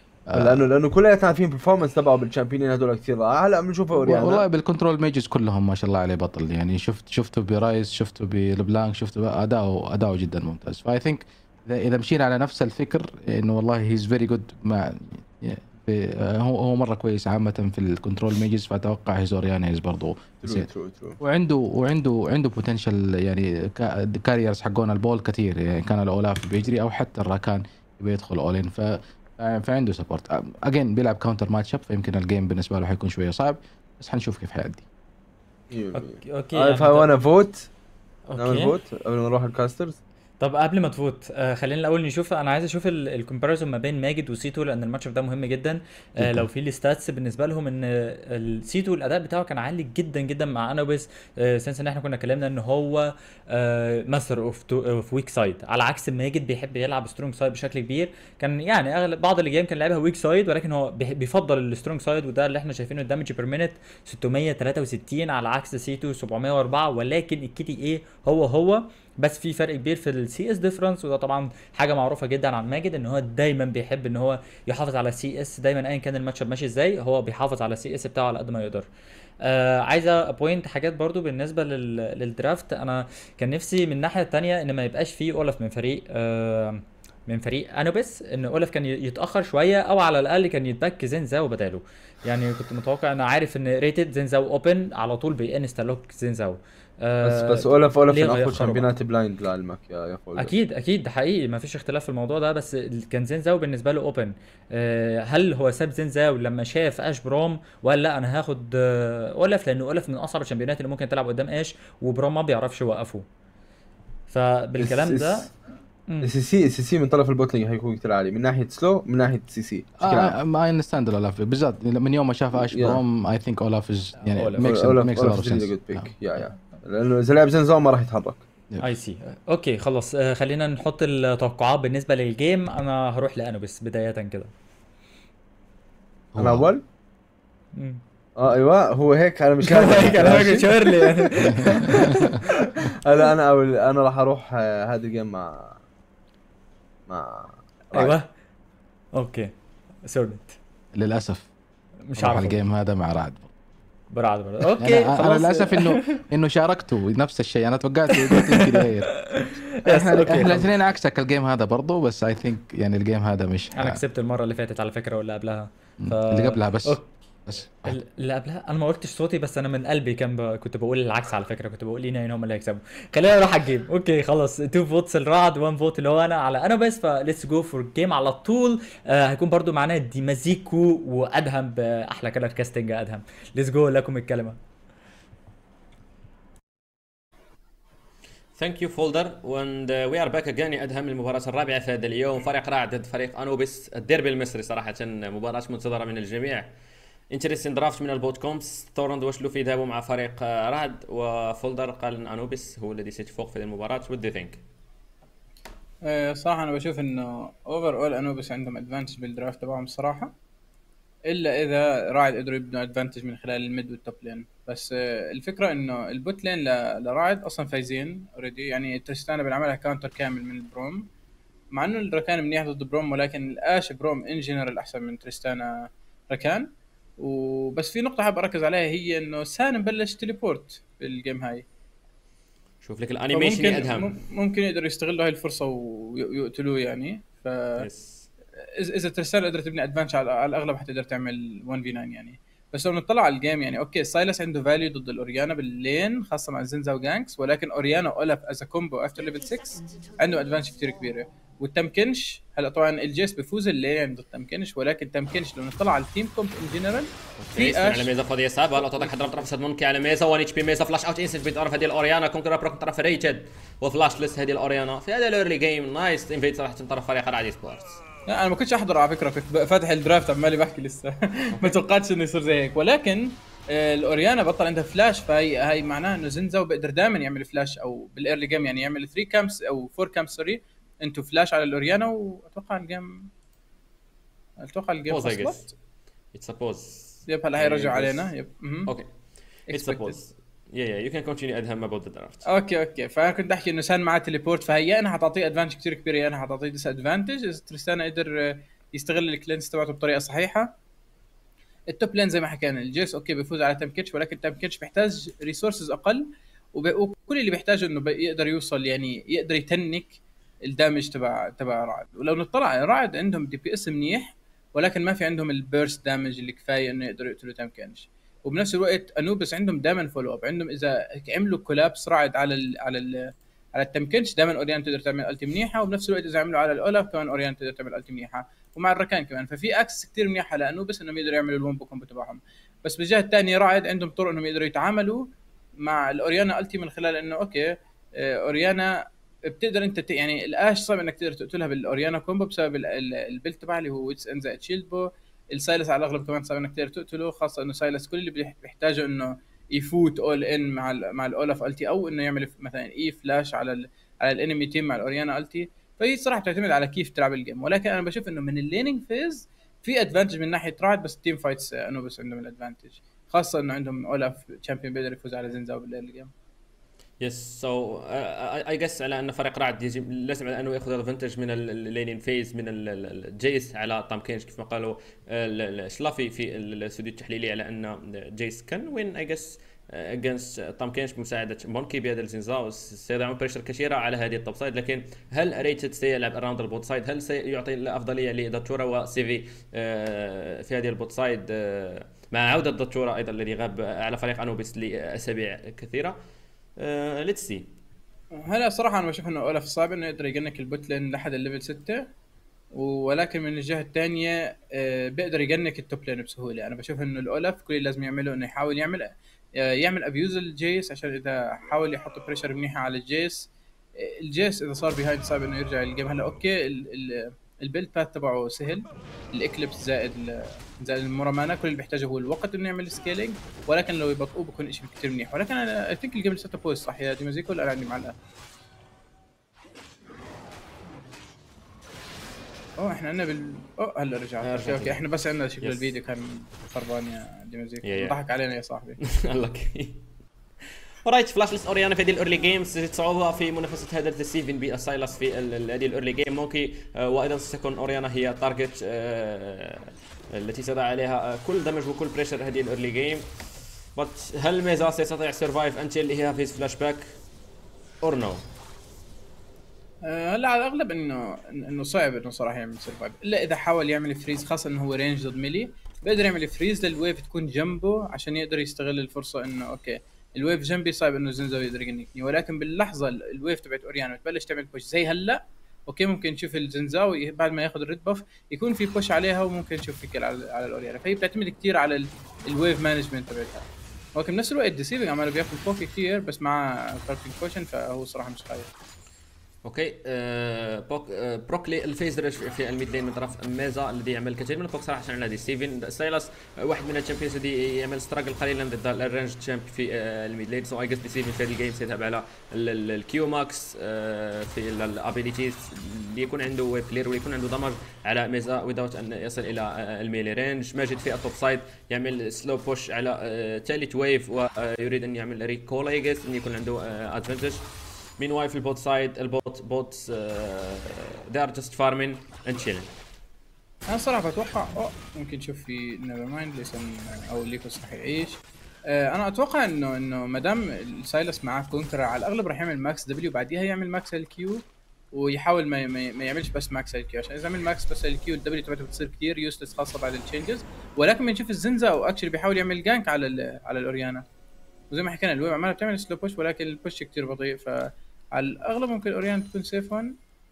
آه، لأنه لأنه كلياتنا عارفين البرفورمانس تبعه بالشامبيونين هذول كثير. رائع هلا بنشوفه اوريانا والله بالكنترول ميجز كلهم ما شاء الله عليه بطل يعني شفت شفته برايز شفته بلبلانك شفته اداؤه أداؤه جدا ممتاز. فأي ثينك اذا إذا مشينا على نفس الفكر إنه والله هيز فيري جود مع في آه، هو هو مرة كويس عامة في الكنترول ميجز فأتوقع هيزوريان هيز برضه ترو ترو ترو وعنده وعنده عنده بوتنشل يعني كا- كاريرز حقون البول كثير يعني كان الأولاف بيجري أو حتى الراكان يبي يدخل اولين ف فعنده سبورت اجين بيلعب كاونتر ماتش اب فيمكن الجيم بالنسبة له حيكون شوية صعب بس حنشوف كيف حيأدي. أوكي أوكي اي ده- وأنا فوت نعمل أوكي. فوت قبل ما نروح الكاسترز طب قبل ما تفوت آه خلينا الأول نشوف أنا عايز أشوف الكومباريزون ما بين ماجد وسيتو لأن الماتش ده مهم جدا. آه. لو في الستاتس بالنسبة لهم إن السيتو الأداء بتاعه كان عالي جدا جدا مع انوبيس آه سنس إن إحنا كنا اتكلمنا إن هو آه ماستر اوف اوف ويك سايد على عكس ماجد بيحب يلعب سترونج سايد بشكل كبير. كان يعني أغلب بعض الاجيام كان لعبها ويك سايد ولكن هو بيفضل السترونج سايد وده اللي إحنا شايفينه الدمج بير مينت 663 على عكس سيتو 704 ولكن الكي تي إيه هو هو. بس في فرق كبير في السي اس ديفرنس وده طبعا حاجة معروفة جدا عن ماجد إن هو دايما بيحب إن هو يحافظ على السي اس دايما ايا كان الماتش ماشي إزاي هو بيحافظ على السي اس بتاعه على قد ما يقدر. آه عايزه ابوينت حاجات برضو بالنسبة لل... للدرافت أنا كان نفسي من الناحية التانية إن ما يبقاش فيه اولف من فريق آه من فريق انوبيس إن اولف كان يتأخر شوية أو على الأقل كان يتبك زينزاو بداله يعني كنت متوقع أنا عارف إن ريتد زينزاو اوبن على طول بينستا لوك زينزاو بس بس اولف اولف ليه من اقوى غيروا شامبيونات بلايند لعلمك يا يا فولدر أكيد أكيد ده حقيقي ما فيش اختلاف في الموضوع ده بس كان زينزاو بالنسبة له اوبن هل هو ساب زينزاو لما شاف اش بروم ولا لا أنا هاخد آه، أولف لأنه أولف من أصعب الشامبيونات اللي ممكن تلعب قدام اش وبروم ما بيعرفش يوقفه. فبالكلام ده. السي سي السي سي من طرف البوتلينج حيكون كثير عالي. من ناحية سلو من ناحية سي سي ما اندرستاند اولاف بالذات من يوم ما شاف اش. بروم اي ثينك اولاف از يعني. ميكس ميكس سنس good pick. يا يا لأنه إذا لعب زنزو ما راح يتحرك. اي سي أوكي خلاص آه، خلينا نحط التوقعات بالنسبة للجيم أنا هروح لأنوبيس بداية كده. أنا أول. آه أيوه هو هيك أنا مش هيك أنا هيك شاور لي. يعني هلا أنا أول أنا راح أروح آه، هذا الجيم مع مع أيوه. أوكي سورنت للأسف مش عارف الجيم هذا مع رعد برعد برعد أوكي أنا خلاص. للأسف انه إنه شاركته نفس الشيء. أنا توقعت يمكن يغير إحنا إحنا. الاثنين عكسك الجيم هذا برضه بس اي ثينك يعني الجيم هذا مش أنا كسبت المرة اللي فاتت على فكرة ولا قبلها. ف... اللي قبلها بس. بس. اللي قبلها؟ أنا ما قلتش صوتي بس أنا من قلبي كان ب... كنت بقول العكس على فكرة. كنت بقول لينا هم اللي هيكسبوا. خلينا نروح على الجيم. أوكي خلاص. 2 فوتس الرعد 1 فوت اللي هو أنا على أنا بس فليتس جو فور الجيم على طول. آه هيكون برضو معانا ديمازيكو وأدهم بأحلى كلر كاستنج أدهم. ليتس جو لكم الكلمة ثانك يو فولدر وند وي ار باك اجين يا أدهم المباراة الرابعة في هذا اليوم. فريق رعد ضد فريق انوبيس الديربي المصري صراحة مباراة منتظره من الجميع. انترستين درافت من البوت كومس ثورند وشلو في ذهابه مع فريق آه، رعد وفولدر قال ان أنوبيس هو الذي سيتفوق في المباراة. وات دو ثينك صراحة أنا بشوف إنه أوفر أول أنوبيس عندهم أدفانتج بالدرافت تبعهم الصراحة إلا إذا راعد قدروا يبنوا أدفانتج من خلال الميد والتوب لين بس آه، الفكرة إنه البوت لين لراعد أصلا فايزين أوريدي يعني تريستانا بنعملها كاونتر كامل من البروم مع إنه الركان منيح ضد بروم ولكن الآش بروم ان جنرال أحسن من تريستانا ركان. وبس في نقطة حاب أركز عليها هي إنه سان مبلش تليبورت بالجيم هاي. شوف لك الانيميشن أدهم. مم- ممكن يقدروا يستغلوا هاي الفرصة ويقتلوه يعني. ف يس إذا تريستانا قدرت تبني ادفانش على, على الأغلب حتقدر تعمل 1 في 9 يعني. بس لو نطلع على الجيم يعني أوكي سايلس عنده فاليو ضد الأوريانا باللين خاصة مع زنزا وجانكس ولكن أوريانا اولف از كومبو افتر ليفل 6 عنده ادفانش كثير كبيرة. والتمكنش هلا طبعا الجيس بيفوز يعني ضد تمكنش ولكن تمكنش لو نطلع على التيم كومب ان جنرال في في على اش ميزه فاضية سابا هلا حضرتك طرف سد مونكي على ميزة. 1 اتش بي ميزة فلاش اوت انسنت بيتعرف هذه الأوريانا. كونكر بروك طرف ريتشد وفلاش ليست هذه الأوريانا. في هذا الايرلي جيم نايس انفيد صراحة من طرف فريق رعد سبورتس لا أنا ما كنتش احضر على فكرة. كنت فاتح الدرافت عمالي بحكي لسه. ما توقعتش إنه يصير زي هيك. ولكن آه، الأوريانا بطل عندها فلاش فهي هاي معناها إنه زنزو بيقدر دائما يعمل فلاش أو بالايرلي جيم يعني يعمل 3 كامس أو 4 كامس سوري انتو فلاش على الأوريانا وأتوقع الجيم أتوقع الجيم اتس سبوز يب هلا هيرجعوا. علينا يب. أوكي اتس. سبوز يا يا يو كان كونتينيو ادهم اباوت ذا درافت أوكي أوكي فأنا كنت أحكي إنه سان معاه تليبورت فهي يا انها حتعطيه ادفانتج كثير كبيره يا انها حتعطيه ديس ادفانتج إذا تريستانا قدر يستغل الكلينس تبعته بطريقة صحيحة. التوب لين زي ما حكينا الجيس أوكي بيفوز على تام كيتش ولكن تام كيتش بيحتاج ريسورسز أقل وكل اللي بيحتاجه إنه يقدر يوصل يعني يقدر يتنك الدامج تبع تبع رعد. ولو نطلع رعد عندهم دي بي إس منيح ولكن ما في عندهم البيرست دامج اللي كفاية إنه يقدروا يقتلوا تام كيتش وبنفس الوقت انوبس عندهم دائما فولو اب عندهم إذا عملوا كولابس رعد على ال على ال على التمكنش دائما اوريان تقدر تعمل التي منيحة. وبنفس الوقت إذا عملوا على الاولاف كمان اوريان تقدر تعمل التي منيحة. ومع الركان كمان. ففي إكس كثير منيحة لانوبس إنهم يقدروا يعملوا الومبو كومبو تبعهم. بس بالجهة الثانية رعد عندهم طرق إنهم يقدروا يتعاملوا مع الأوريانا التي من خلال إنه أوكي آه، أوريانا بتقدر انت. يعني الآش صعب انك تقدر تقتلها بالأوريانا كومبو بسبب ال- ال- البيلد تبعها اللي هو ويتس ان زائد شيلد بو السايلس على الأغلب كمان صعب انك تقدر تقتله خاصة إنه سايلس كل اللي بيح- بيحتاجه إنه يفوت اول ان مع ال مع الاولف التي أو إنه يعمل مثلا اي فلاش على ال على الانمي تيم مع الاوريانا التي فهي صراحة بتعتمد على كيف تلعب الجيم ولكن أنا بشوف إنه من الليننج فيز في ادفانتج من ناحية رعد بس التيم فايتس انوبس عندهم الادفانتج خاصة إنه عندهم اولاف تشامبيون بيقدر يفوز على زنزاو بالايرلي جيم يس سو اي جس على انه فريق رعد يجب لازم على أنه يأخذ الادفنتج من اللينين فيز من الجيس على طام كينش كيف ما قالوا ال- ال- شلافي في الاستوديو التحليلي على أن جيس كان وين اي جس اجينست طام كينش بمساعده مونكي بيد الزنزاو سيضعون بريشر كثيرة على هذه التوب سايد لكن هل ريتشد سيلعب اراوند البوت سايد هل سيعطي الأفضلية لداتشورا وسيفي آه، في هذه البوت سايد آه، مع عودة داتشورا أيضا الذي غاب على فريق أنوبيس لأسابيع كثيرة. ليتس سي هلا صراحة أنا بشوف إنه أولف صعب إنه يقدر يجنك البوت لين لحد الليفل 6 ولكن من الجهة الثانية آه، بيقدر يجنك التوب لين بسهولة. أنا بشوف إنه الأولف كل اللي لازم يعمله إنه يحاول يعمل آه، يعمل أبيوز الجيس عشان إذا حاول يحط بريشر منيحة على الجيس. آه، الجيس إذا صار بيهايند صعب إنه يرجع الجيم هلا أوكي ال- ال- البيلد باث تبعه سهل. الإكليبس زائد زائد المورامانا كل اللي بيحتاجه هو الوقت إنه يعمل سكيلينج ولكن لو يبطئوه بكون شيء كثير منيح. ولكن أنا اي ثينك الجيم سيت اب صح؟ يا ديمازيكو ولا أنا عندي معلقة. أوه إحنا عندنا بال أوه هلا رجعت. أوكي. أوكي إحنا بس عندنا شكل. الفيديو كان خربان يا ديمازيكو. ضحك علينا يا صاحبي. ورايت فلاش ليست اوريانا في هذه الايرلي جيمز تجد صعوبه في منافسة هذا السيفن باسايلس في ال- ال- هذه الايرلي جيم مونكي آه، وأيضا ستكون اوريانا هي تارجت التي سيضع عليها آه، كل دمج وكل بريشر هذه الايرلي جيم بس هل ميزا سيستطيع سرفايف انتل هي فيز فلاش باك اور نو آه، هلا على الاغلب انه إنه صعب إنه صراحة يعمل سرفايف إلا إذا حاول يعمل فريز خاصة إنه هو رينج ضد ميلي بيقدر يعمل فريز للويف تكون جنبه عشان يقدر يستغل الفرصة إنه أوكي. الويف جنبي صعب إنه زنزو يقدر يقنكني ولكن باللحظة ال- الويف تبعت أوريانا بتبلش تعمل بوش زي هلأ أوكي ممكن نشوف الزنزاو ي- بعد ما ياخذ الريد باف يكون في بوش عليها وممكن نشوف في كل على, على الأوريانا. فهي بتعتمد كثير على ال- الويف مانجمنت تبعتها. ولكن بنفس الوقت ديسيفنج عماله بياكل فوق كثير بس مع كارتين كوشن فهو صراحة مش خايف أوكي آه بوك آه بروكلي الفيز رش في الميد لين من طرف ميزا الذي يعمل كثير من البوك صراحة عشان نادي ستيفن سايلاس آه واحد من الشامبيونز الذي يعمل ستراجل قليلا ضد الرينج تشامب في آه الميد لين سو اي جس ستيفن في هذه الجيم سيذهب على الكيو ماكس آه في الابيليتيز اللي يكون عنده ويب كلير ويكون عنده دمج على ميزا وداوت أن يصل إلى آه الميلي رينج ماجد في التوب سايد يعمل سلو بوش على آه ثالث ويف ويريد أن يعمل ريكول اي جس أن يكون عنده ادفانتج مين واي في البوت سايد البوت بوتس they are just farming and chilling. أنا صراحة بتوقع أوه ممكن نشوف في نيفر مايند ليسن أو ليكوس راح يعيش آه، أنا أتوقع انه إنه ما دام السايلس معاه كونكر على الأغلب راح يعمل ماكس دبليو بعديها يعمل ماكس ال كيو ويحاول ما, ما, يعملش بس ماكس ال كيو. عشان إذا عمل ماكس بس ال كيو الدبليو تبعته بتصير كثير يوسلس خاصة بعد التشينجز ولكن بنشوف الزنزا أو اكشلي بيحاول يعمل جانك على على الأوريانا. وزي ما حكينا الويب عمالة بتعمل سلو بوش ولكن البوش كثير بطيء فعلى الأغلب ممكن الاوريانا تكون سيف هون